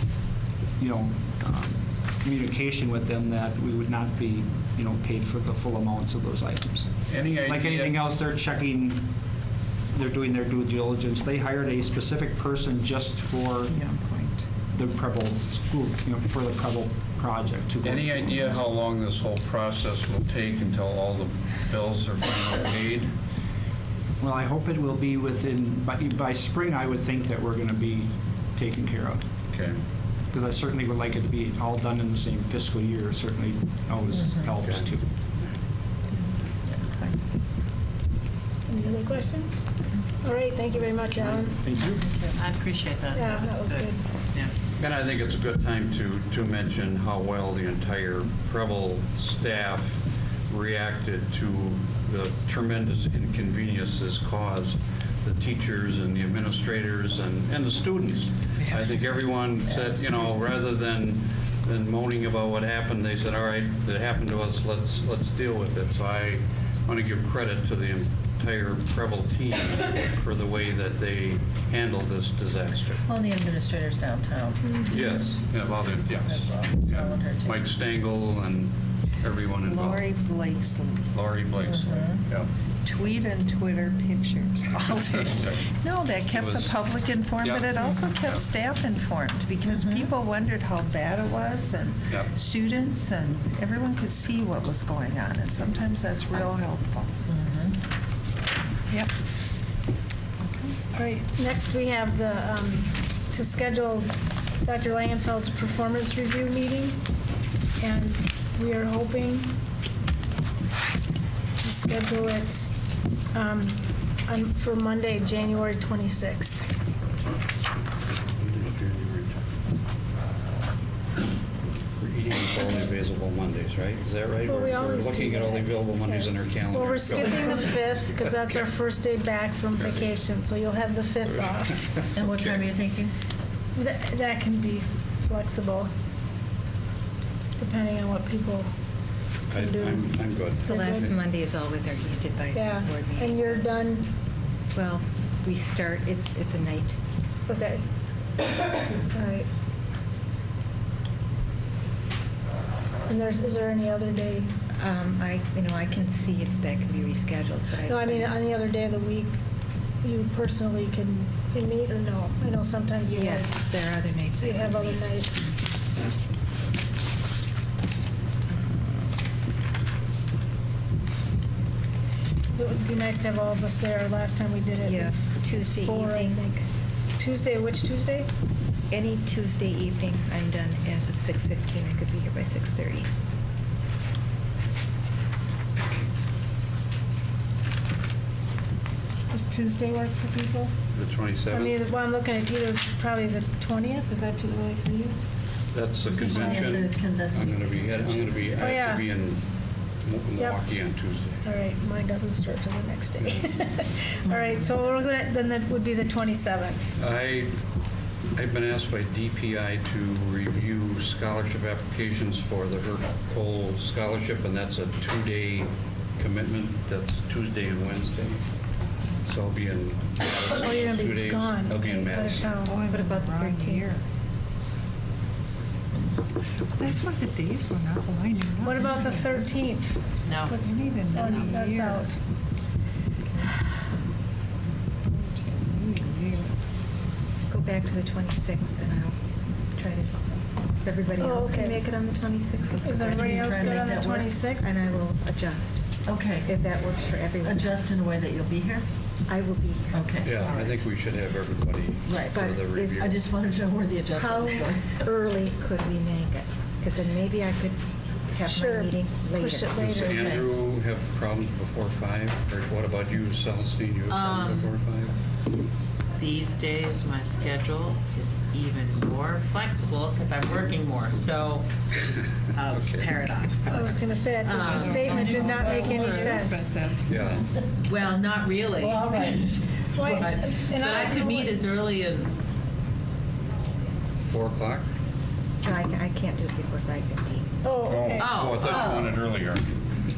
you know, um, communication with them that we would not be, you know, paid for the full amounts of those items. Any Like idea- anything else, they're checking, they're doing their due diligence. They hired a specific person just for the Preble school, you know, for the Preble project to go Any through. idea how long this whole process will take until all the bills are finally paid? Well, I hope it will be within, by, by spring, I would think that we're going to be taken care of. Okay. Because I certainly would like it to be all done in the same fiscal year, certainly always helps too. Any other questions? All right, thank you very much, Alan. Thank you. I appreciate that. Yeah, that was good. Yeah. And I think it's a good time to, to mention how well the entire Preble staff reacted to the tremendous inconvenience this caused, the teachers and the administrators and, and the students. I think everyone said, you know, rather than, than moaning about what happened, they said, all right, it happened to us, let's, let's deal with it. So I want to give credit to the entire Preble team for the way that they handled this disaster. Well, the administrators Mm-hmm. downtown Yes, yeah, well, there- as yes. well. Yeah. I want her to- Mike Stengel and everyone Lori involved. Blakesley, Lori Blakesley, yeah. tweet and Twitter pictures all day. No, that kept the was- public informed, but Yep. it also Yep. kept staff informed because Mm-hmm. people wondered how bad it was and Yep. students and everyone could see what was going on and sometimes that's real helpful. Mm-hmm. Yep. All right, next we have the, um, to schedule Dr. Langenfeld's performance review meeting, and we are hoping to schedule it um, on- for Monday, January 26th. We're eating with only available Mondays, right? Is that right? Well, we We're- always We're looking do at only that. available Mondays in Yes. their calendar. Well, Go. we're skipping the 5th, because that's our first day back from vacation, so you'll have the 5th off. And what time are you thinking? That that can be flexible, depending on what people I- can do. I'm, I'm good. The last Okay. Monday is always our East Yeah, Advisory Board and meeting. you're done, Well, we start, it's, it's a night. okay. All right. And there's, is there any other day? Um, I, you know, I can see if that can be rescheduled, but I. No, I mean, any other day of the week, you personally can, can meet or no? I know sometimes you Yes, have, there are other nights. I you have can other meet. nights. So it would be nice to have all of us there. Last time we did it. Yeah, with Tuesday Four, I evening. think. Tuesday, which Tuesday? Any Tuesday evening, I'm done as of 6:15. I could be here by 6:30. Does Tuesday work for people? The I mean, 27th, well, I'm looking at either, probably the 20th, is that too early for you? that's the Yeah, convention. the- can- that's- I'm going to be, head- I'm going to be, I Oh, have yeah. to be in Mo- Yep. Milwaukee on Tuesday. All right, mine doesn't start till the next day. All right, so we're looking at, then that would be the 27th. I, I've been asked by DPI to review scholarship applications for the Herb Cole Scholarship, and that's a two-day commitment. That's Tuesday and Wednesday. So I'll be in, Oh, you're Two gonna be days. gone. I'll be in Out of Madison. Oh, town. What about the year? That's why the days were not lining up. What about the 13th? No. What's- You need That's another year. out. You need a year. Go back to the 26th and I'll try to, if everybody Oh, else can okay. make it on the 26th. let's go Is back to the everybody else try good and on the make that work? 26th? And I will adjust, Okay. if that works for everyone. Adjust in a way that you'll be here? I will be here. Okay. yeah, I think we should have everybody Right, for but the is- review. I just wanted to know where the How adjustment is going. early could we make it? Because then maybe I could have my Sure, meeting push later. it Does later. Andrew have problems before five? Or what about you, Celestine? You have problems Um, before five? These days, my schedule is even more flexible because I'm working more, so it's a Okay. paradox. I was gonna say, that the Um, statement did not make any sense. That's Yeah. Well, not really. Well, all right. Why- But and but I could meet as early as, Four o'clock? No, I ca- I can't do it before 5:15. Oh, okay. Oh, I thought you wanted earlier.